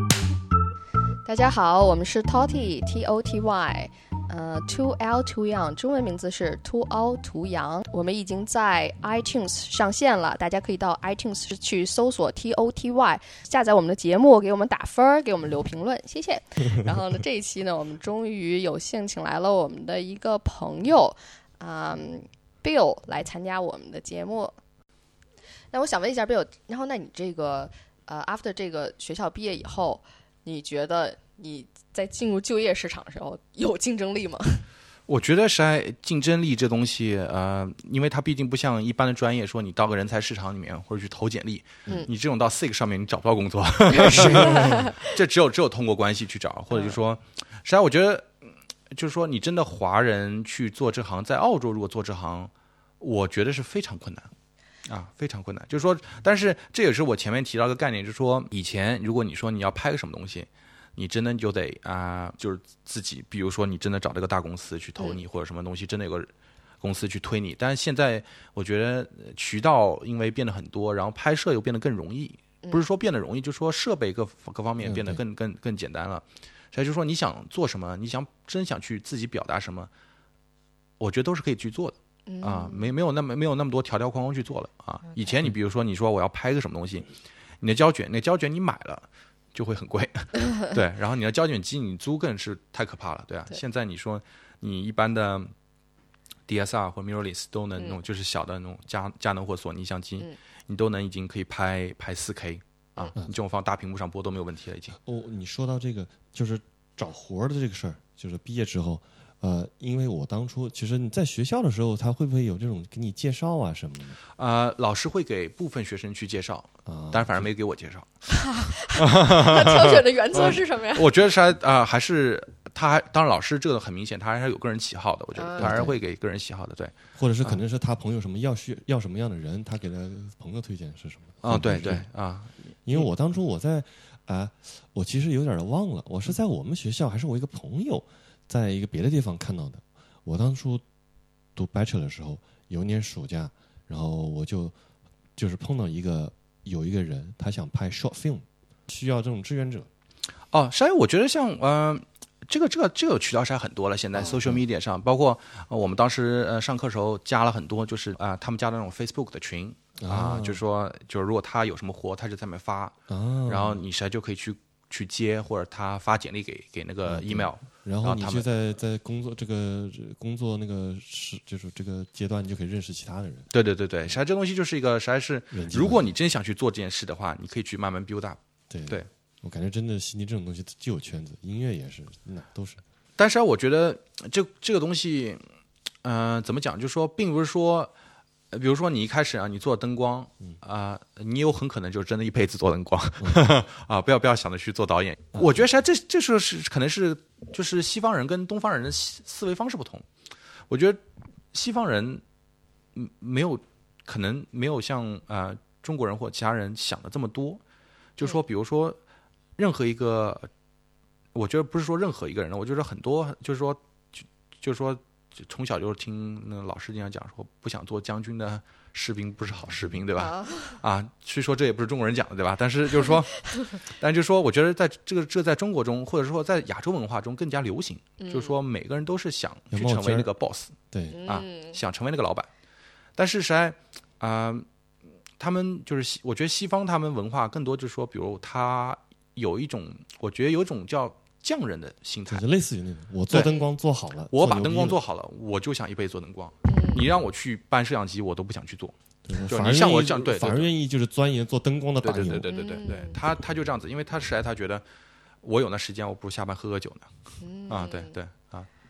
大家好，我们是 Toty T O T Y，呃，Too L Too Young，中文名字是 Too L Too Young。我们已经在 iTunes 上线了，大家可以到 iTunes 去搜索 T O T Y，下载我们的节目，给我们打分儿，给我们留评论，谢谢。然后呢，这一期呢，我们终于有幸请来了我们的一个朋友啊、b i l l 来参加我们的节目。那我想问一下 Bill，然后那你这个呃，after 这个学校毕业以后，你觉得你在进入就业市场的时候有竞争 力吗？我觉得实在竞争力这东西，呃，因为它毕竟不像一般的专业，说你到个人才市场里面或者去投简历，嗯你这种到 SIG 上面你找不到工作，是， 这只有只有通过关系去找，或者就说，实在我觉得，嗯就是说你真的华人去做这行，在澳洲如果做这行，我觉得是非常困难。啊，非常困难。就是说，但是这也是我前面提到的概念，就是说，以前如果你说你要拍个什么东西，你真的就得啊、就是自己，比如说你真的找这个大公司去投你，或者什么东西，真的有个公司去推你。但是现在我觉得呃渠道因为变得很多，然后拍摄又变得更容易，不是说变得容易，就说设备各各方面变得更更更简单了。所以就说你想做什么，你想真想去自己表达什么，我觉得都是可以去做的。啊，没没有那么没有那么多条条框框去做了啊。以前你比如说你说我要拍个什么东西，你的胶卷，那胶卷你买了就会很贵， 对，然后你的胶卷机你租更是太可怕了，对啊。对现在你说你一般的 DSR 或 mirrorless 都能弄，就是小的那种佳佳能或索尼相机，嗯你都能已经可以拍拍四 K 啊，你这种放大屏幕上播都没有问题了已经。哦，你说到这个，就是找活儿的这个事儿，就是毕业之后，呃，因为我当初其实你在学校的时候，他会不会有这种给你介绍啊什么的呢？呃，老师会给部分学生去介绍，啊，但是反正没给我介绍。那挑选的原则是什么呀？我觉得是还啊、还是他还当然老师这个很明显，他还是有个人喜好的，我觉得嗯他还是会给个人喜好的，对，或者是肯定是他朋友什么要需要什么样的人，他给他朋友推荐是什么？啊，对是对啊，因为我当初我在啊、我其实有点儿忘了，我是在我们学校还是我一个朋友，在一个别的地方看到的。我当初读 bachelor 的时候，有一年暑假，然后我就就是碰到一个有一个人，他想拍 short film，需要这种志愿者。哦，实际上我觉得像嗯、呃这个这个这个渠道实在很多了，现在 social media 上，包括、呃我们当时呃上课时候加了很多，就是啊、呃他们加的那种 Facebook 的群啊、就是说就是如果他有什么活，他就在上面发，啊，然后你实际上就可以去去接，或者他发简历给给那个 email，、然然后后你他就们在在工作这个工作那个是就是这个阶段，你就可以认识其他的人。对对对对，实际上这东西就是一个实在是人，际如果你真想去做这件事的话，你可以去慢慢 build up。对对，我感觉真的悉尼这种东西就有圈子，音乐也是，哪都是。但是啊我觉得这这个东西，嗯、怎么讲？就是说，并不是说，呃比如说你一开始啊，你做灯光啊、你有很可能就真的一辈子做灯光 啊，不要不要想着去做导演。我觉得实际上这这时候是可能是就是西方人跟东方人的思思维方式不同。我觉得西方人嗯没有可能没有像啊、呃中国人或其他人想的这么多，就说比如说任何一个我觉得不是说任何一个人了，我觉得很多就是说，就就是说，就从小就是听那老师经常讲说，不想做将军的士兵不是好士兵，对吧？啊，啊，虽说这也不是中国人讲的，对吧？但是就是说，但就是说，我觉得在这个这在中国中，或者说在亚洲文化中更加流行，就是说每个人都是想有去冒成为尖儿那个 boss，对，啊嗯嗯，想成为那个老板，但是实在啊、呃他们就是西，我觉得西方他们文化更多就是说，比如他有一种，我觉得有一种叫匠人的心态就。是类似于那种，我做哎对灯光做好了，牛我把逼灯光了做，好了，我就想一辈子做灯光。嗯你让我去搬摄像机，我都不想去做。对我就反你而像愿我意这样对对反而对愿意就是钻研做灯光的对大对牛对。对对对对嗯，他他就这样子，因为他实在他觉得我有那时间，我不如下班喝喝酒呢。啊，对对啊，嗯